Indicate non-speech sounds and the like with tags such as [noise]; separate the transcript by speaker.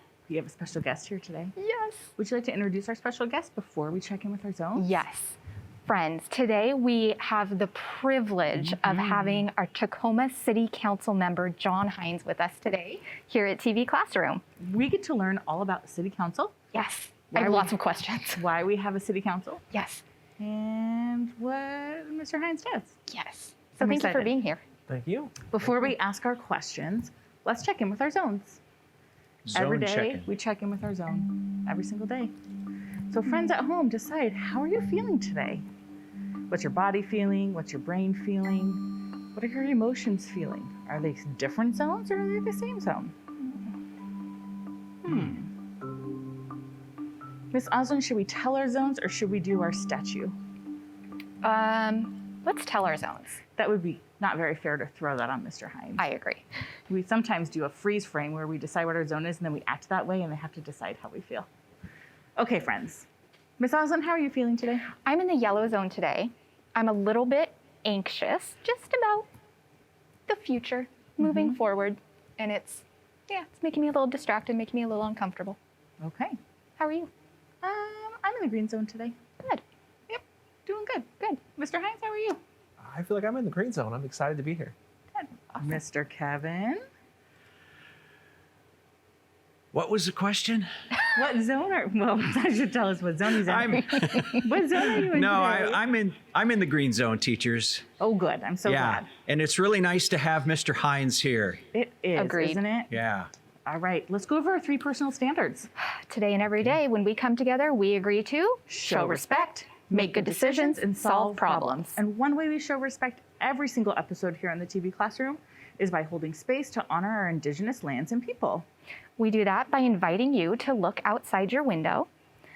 Speaker 1: We have a special guest here today.
Speaker 2: Yes.
Speaker 1: Would you like to introduce our special guest before we check in with our zone?
Speaker 2: Yes. Friends, today we have the privilege of having our Tacoma City Council member, John Hines, with us today here at TV Classroom.
Speaker 1: We get to learn all about the city council,
Speaker 2: Yes.
Speaker 1: Why
Speaker 2: I have
Speaker 1: would-
Speaker 2: lots of questions.
Speaker 1: why we have a city council,
Speaker 2: [laughs] Yes.
Speaker 1: and what Mr. Hines does.
Speaker 2: Yes. So
Speaker 1: I'm
Speaker 2: thank you
Speaker 1: excited.
Speaker 2: for being here.
Speaker 3: Thank you.
Speaker 1: Before we ask our questions, let's check in with our zones. every day we check in with our zone every single day so friends at home decide how are you feeling today what's your body feeling what's your brain feeling what are your emotions feeling are they different zones or are they the same zone hmm miss osland should we tell our zones or should we do our statue
Speaker 2: Um, let's tell our zones.
Speaker 1: that would be not very fair to throw that on mr hines
Speaker 2: I agree.
Speaker 1: we sometimes do a freeze frame where we decide what our zone is and then we act that way and they have to decide how we feel. Okay, friends. Miss Oslin, how are you feeling today?
Speaker 2: I'm in the yellow zone today. I'm a little bit anxious just about the future, moving forward. And it's, yeah, it's making me a little distracted, making me a little uncomfortable.
Speaker 1: Okay.
Speaker 2: How are you?
Speaker 1: Um, I'm in the green zone today.
Speaker 2: Good.
Speaker 1: Yep. Doing good.
Speaker 2: Good.
Speaker 1: Mr. Hines, how are you?
Speaker 3: I feel like I'm in the green zone. I'm excited to be here.
Speaker 1: Good. Mr. Kevin.
Speaker 4: What was the question?
Speaker 1: What zone are well, [laughs] that should tell us what zone he's in.
Speaker 4: I'm
Speaker 1: [laughs] what zone are you in
Speaker 4: no,
Speaker 1: today?
Speaker 4: I, I'm in I'm in the green zone, teachers.
Speaker 1: Oh good. I'm so
Speaker 4: yeah,
Speaker 1: glad.
Speaker 4: and it's really nice to have Mr. Hines here.
Speaker 1: It is,
Speaker 2: Agreed.
Speaker 1: isn't it?
Speaker 4: Yeah,
Speaker 1: All right. Let's go over our three personal standards.
Speaker 2: Today and every day, when we come together, we agree to
Speaker 1: show respect,
Speaker 2: make good decisions, and solve problems.
Speaker 1: And one way we show respect every single episode here in the TV classroom is by holding space to honor our indigenous lands and people.
Speaker 2: We do that by inviting you to look outside your window,